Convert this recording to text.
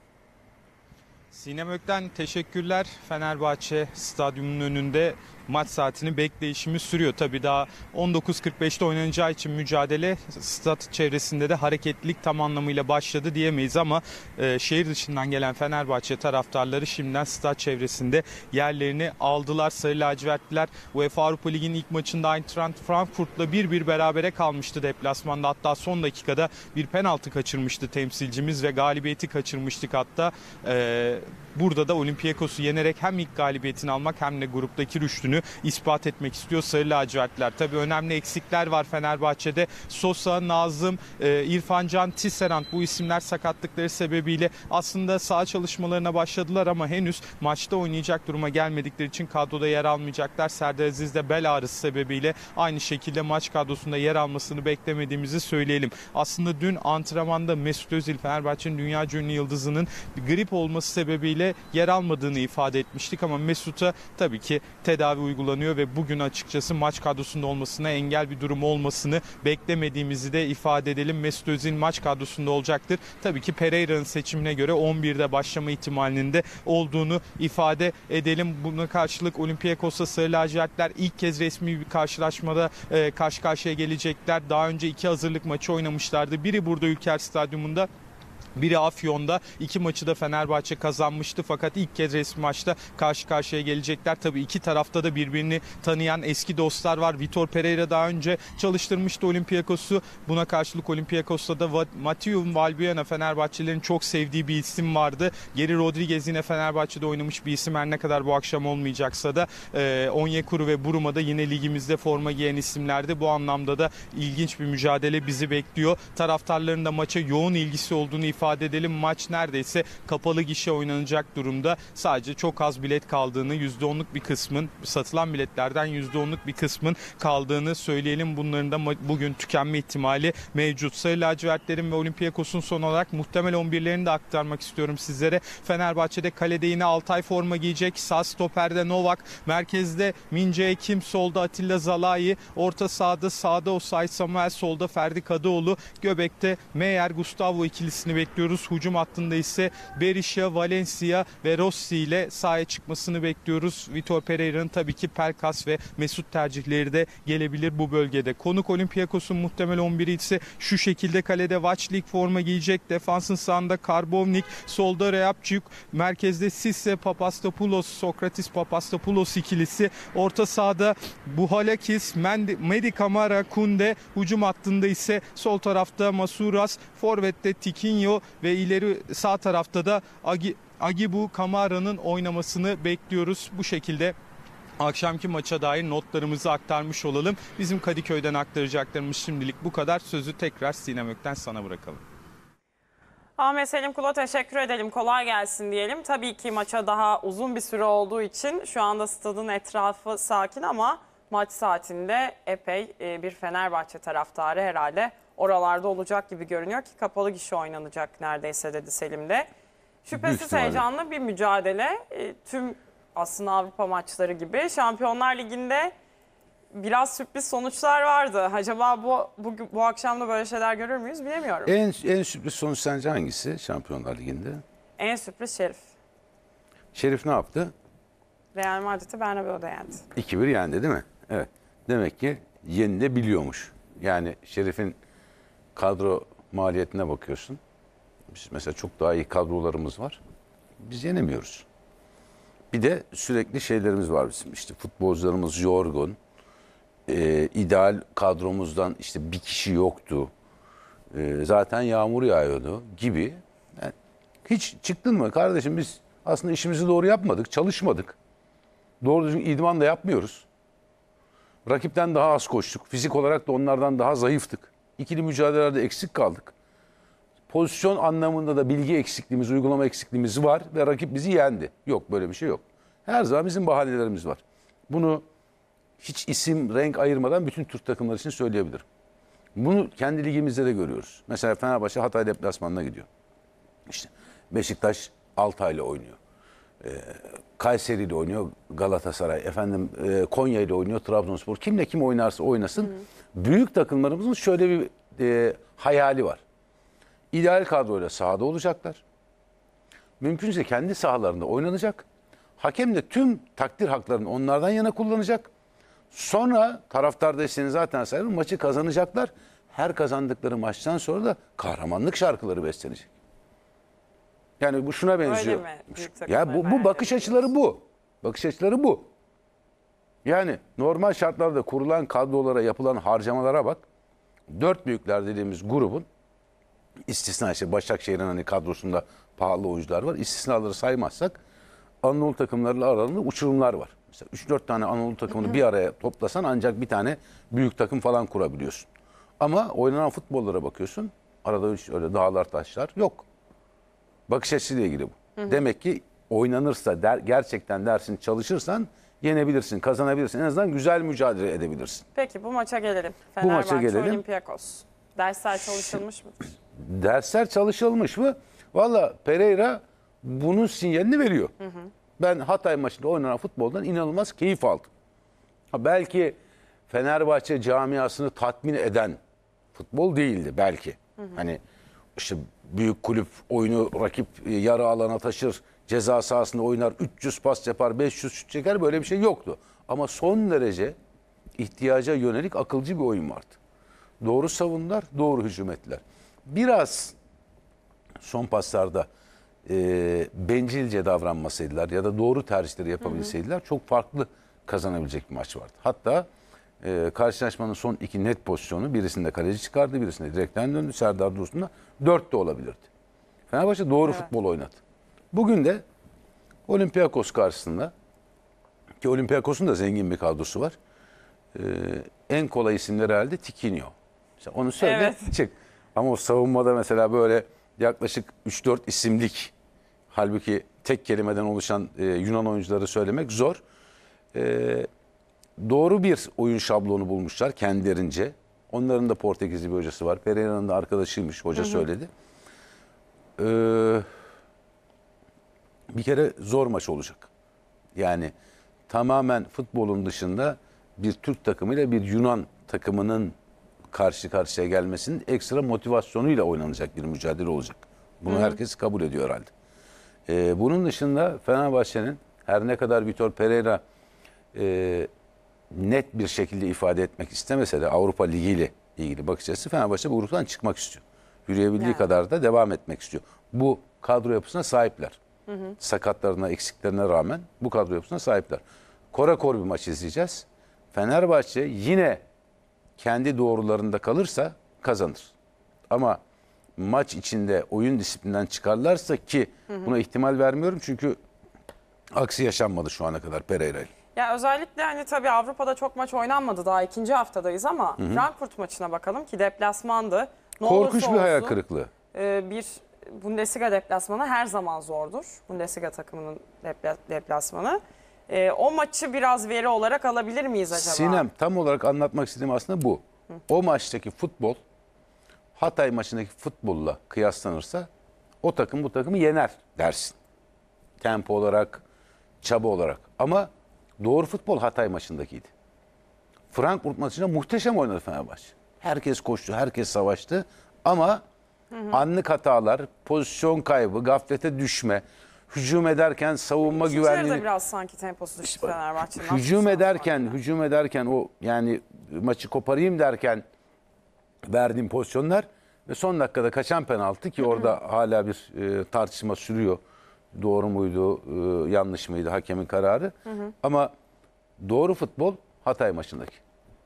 Sinem Ökten teşekkürler. Fenerbahçe stadyumunun önünde maç saatini bekleyişimiz sürüyor. Tabii daha 19.45'te oynanacağı için mücadele stat çevresinde de hareketlilik tam anlamıyla başladı diyemeyiz ama e, şehir dışından gelen Fenerbahçe taraftarları şimdiden stat çevresinde yerlerini aldılar. Sarı lacivertliler UEFA Avrupa Ligi'nin ilk maçında Eintracht Frankfurt'la 1-1 berabere kalmıştı deplasmanda. Hatta son dakikada bir penaltı kaçırmıştı temsilcimiz ve galibiyeti kaçırmıştık hatta. E, Burada da Olympiakos'u yenerek hem ilk galibiyetini almak hem de gruptaki rüştünü ispat etmek istiyor Sarı lacivertler. Tabii önemli eksikler var Fenerbahçe'de. Sosa, Nazım, e, İrfan Can, Tisserand bu isimler sakatlıkları sebebiyle aslında sağ çalışmalarına başladılar ama henüz maçta oynayacak duruma gelmedikleri için kadroda yer almayacaklar. Serdar Aziz de bel ağrısı sebebiyle aynı şekilde maç kadrosunda yer almasını beklemediğimizi söyleyelim. Aslında dün antrenmanda Mesut Özil Fenerbahçe'nin dünya ünlü yıldızının grip olması sebebiyle yer almadığını ifade etmiştik ama Mesut'a tabii ki tedavi uygulanıyor ve bugün açıkçası maç kadrosunda olmasına engel bir durum olmasını beklemediğimizi de ifade edelim. Mesut Özil maç kadrosunda olacaktır. Tabii ki Pereira'nın seçimine göre 11'de başlama ihtimalinin de olduğunu ifade edelim. Buna karşılık Olympiakos'ta Sarı Lacivertler ilk kez resmi bir karşılaşmada e, karşı karşıya gelecekler. Daha önce iki hazırlık maçı oynamışlardı. Biri burada Ülker Stadyumunda biri Afyon'da iki maçı da Fenerbahçe kazanmıştı fakat ilk kez resmi maçta karşı karşıya gelecekler. Tabii iki tarafta da birbirini tanıyan eski dostlar var. Vitor Pereira daha önce çalıştırmıştı Olympiakos'u. Buna karşılık Olympiakos'ta da Matteo Valbuena Fenerbahçelerin çok sevdiği bir isim vardı. Geri Rodriguez yine Fenerbahçe'de oynamış bir isim her ne kadar bu akşam olmayacaksa da e, Onyekuru ve Buruma da yine ligimizde forma giyen isimlerdi. Bu anlamda da ilginç bir mücadele bizi bekliyor. Taraftarların da maça yoğun ilgisi olduğunu ifade edelim. Maç neredeyse kapalı gişe oynanacak durumda. Sadece çok az bilet kaldığını, %10'luk bir kısmın satılan biletlerden %10'luk bir kısmın kaldığını söyleyelim. Bunların da bugün tükenme ihtimali mevcut. Sarı lacivertlerin ve Olympiakos'un son olarak muhtemel 11'lerini de aktarmak istiyorum sizlere. Fenerbahçe'de kalede yine Altay forma giyecek. Sağ stoperde Novak. Merkezde Mince Ekim. Solda Atilla Zalai. Orta sahada sağda Osay Samuel. Solda Ferdi Kadıoğlu. Göbekte Meyer Gustavo ikilisini bekliyoruz. Hücum hattında ise Berisha, Valencia ve Rossi ile sahaya çıkmasını bekliyoruz. Vitor Pereira'nın tabii ki Pelkas ve Mesut tercihleri de gelebilir bu bölgede. Konuk Olympiakos'un muhtemel 11'i ise şu şekilde kalede Vaçlik forma giyecek. Defansın sağında Karbovnik, solda Reapçuk, merkezde Sisse, Papastopoulos, Sokratis Papastopoulos ikilisi. Orta sahada Buhalakis, Mendi- Medi Kamara, Kunde. Hücum hattında ise sol tarafta Masuras, Forvet'te Tikinho ve ileri sağ tarafta da Agi, Agibu Kamara'nın oynamasını bekliyoruz. Bu şekilde akşamki maça dair notlarımızı aktarmış olalım. Bizim Kadıköy'den aktaracaklarımız şimdilik bu kadar. Sözü tekrar Sinem Ökten sana bırakalım. Ahmet Selim Kul'a teşekkür edelim. Kolay gelsin diyelim. Tabii ki maça daha uzun bir süre olduğu için şu anda stadın etrafı sakin ama maç saatinde epey e, bir Fenerbahçe taraftarı herhalde oralarda olacak gibi görünüyor ki kapalı gişe oynanacak neredeyse dedi Selim de. Şüphesiz ihtimalle. heyecanlı bir mücadele. E, Tüm aslında Avrupa maçları gibi. Şampiyonlar Ligi'nde biraz sürpriz sonuçlar vardı. Acaba bu, bu, bu akşam da böyle şeyler görür müyüz bilemiyorum. En, en sürpriz sonuç sence hangisi Şampiyonlar Ligi'nde? En sürpriz Şerif. Şerif ne yaptı? Real Madrid'i Bernabeu'da yendi. 2-1 yendi değil mi? Evet. Demek ki yenilebiliyormuş. Yani Şerif'in kadro maliyetine bakıyorsun. Biz mesela çok daha iyi kadrolarımız var. Biz yenemiyoruz. Bir de sürekli şeylerimiz var bizim. İşte futbolcularımız yorgun. Ee, ideal kadromuzdan işte bir kişi yoktu. Ee, zaten yağmur yağıyordu gibi. Yani hiç çıktın mı kardeşim biz aslında işimizi doğru yapmadık, çalışmadık. Doğru düzgün idman da yapmıyoruz. Rakipten daha az koştuk. Fizik olarak da onlardan daha zayıftık. İkili mücadelelerde eksik kaldık. Pozisyon anlamında da bilgi eksikliğimiz, uygulama eksikliğimiz var ve rakip bizi yendi. Yok böyle bir şey yok. Her zaman bizim bahanelerimiz var. Bunu hiç isim, renk ayırmadan bütün Türk takımları için söyleyebilirim. Bunu kendi ligimizde de görüyoruz. Mesela Fenerbahçe Hatay deplasmanına gidiyor. İşte Beşiktaş Altay'la oynuyor. Kayseri ile oynuyor Galatasaray, efendim e, Konya ile oynuyor Trabzonspor. Kimle kim oynarsa oynasın. Büyük takımlarımızın şöyle bir e, hayali var. İdeal kadroyla sahada olacaklar. Mümkünse kendi sahalarında oynanacak. Hakem de tüm takdir haklarını onlardan yana kullanacak. Sonra taraftar desteğini zaten sayılır maçı kazanacaklar. Her kazandıkları maçtan sonra da kahramanlık şarkıları beslenecek. Yani bu şuna benziyor. mi? Büyük Ya bu, bu bakış açıları bu. Bakış açıları bu. Yani normal şartlarda kurulan kadrolara yapılan harcamalara bak. Dört büyükler dediğimiz grubun istisna işte Başakşehir'in hani kadrosunda pahalı oyuncular var. İstisnaları saymazsak Anadolu takımlarıyla aralarında uçurumlar var. Mesela 3-4 tane Anadolu takımını bir araya toplasan ancak bir tane büyük takım falan kurabiliyorsun. Ama oynanan futbollara bakıyorsun. Arada hiç öyle dağlar taşlar yok. Bakış açısıyla ilgili bu. Demek ki oynanırsa der, gerçekten dersin çalışırsan yenebilirsin, kazanabilirsin. En azından güzel mücadele edebilirsin. Peki bu maça gelelim. Bu maça Fenerbahçe gelelim. Olympiakos. Dersler çalışılmış mıdır? Dersler çalışılmış mı? Valla Pereira bunun sinyalini veriyor. Ben Hatay maçında oynanan futboldan inanılmaz keyif aldım. Ha, belki Fenerbahçe camiasını tatmin eden futbol değildi belki. Hani işte büyük kulüp oyunu rakip e, yarı alana taşır, ceza sahasında oynar, 300 pas yapar, 500 şut çeker böyle bir şey yoktu. Ama son derece ihtiyaca yönelik akılcı bir oyun vardı. Doğru savundular, doğru hücum ettiler. Biraz son paslarda e, bencilce davranmasaydılar ya da doğru tercihleri yapabilseydiler çok farklı kazanabilecek bir maç vardı. Hatta e, karşılaşmanın son iki net pozisyonu birisinde kaleci çıkardı, birisinde direkten döndü. Serdar Dursun'da dört de olabilirdi. Fenerbahçe doğru futbol oynadı. Bugün de Olympiakos karşısında ki Olympiakos'un da zengin bir kadrosu var. Ee, en kolay isimler herhalde Tikinho. Onu söyle Evet. çık. Ama o savunmada mesela böyle yaklaşık 3-4 isimlik halbuki tek kelimeden oluşan e, Yunan oyuncuları söylemek zor. Ee, doğru bir oyun şablonu bulmuşlar kendilerince. Onların da Portekizli bir hocası var. Pereira'nın da arkadaşıymış. Hoca söyledi. Ee, bir kere zor maç olacak. Yani tamamen futbolun dışında bir Türk takımıyla bir Yunan takımının karşı karşıya gelmesinin ekstra motivasyonuyla oynanacak bir mücadele olacak. Bunu herkes kabul ediyor herhalde. Ee, bunun dışında Fenerbahçe'nin her ne kadar Vitor Pereira e, net bir şekilde ifade etmek istemese de Avrupa Ligi ile ilgili bakış açısı Fenerbahçe bu gruptan çıkmak istiyor. Yürüyebildiği Yani. kadar da devam etmek istiyor. Bu kadro yapısına sahipler. Sakatlarına, eksiklerine rağmen bu kadro yapısına sahipler. Kora kor bir maç izleyeceğiz. Fenerbahçe yine kendi doğrularında kalırsa kazanır. Ama maç içinde oyun disiplinden çıkarlarsa ki buna ihtimal vermiyorum çünkü aksi yaşanmadı şu ana kadar Pereira ile. Ya özellikle hani tabii Avrupa'da çok maç oynanmadı daha ikinci haftadayız ama Frankfurt maçına bakalım ki deplasmandı. Ne Korkunç bir hayal kırıklığı. e, bir Bundesliga deplasmanı her zaman zordur. Bundesliga takımının depla- deplasmanı. E, o maçı biraz veri olarak alabilir miyiz acaba? Sinem tam olarak anlatmak istediğim aslında bu. O maçtaki futbol Hatay maçındaki futbolla kıyaslanırsa o takım bu takımı yener dersin. Tempo olarak, çaba olarak. Ama doğru futbol Hatay maçındakiydi. Frankfurt maçında muhteşem oynadı Fenerbahçe. Herkes koştu, herkes savaştı ama anlık hatalar, pozisyon kaybı, gaflete düşme, hücum ederken savunma İkinci yarıda güvenliğini biraz sanki temposu düştü Fenerbahçe'nin. hücum ederken, aslında. hücum ederken o yani maçı koparayım derken verdiğim pozisyonlar ve son dakikada kaçan penaltı ki orada hala bir e, tartışma sürüyor. Doğru muydu, e, yanlış mıydı hakemin kararı? Ama doğru futbol Hatay maçındaki.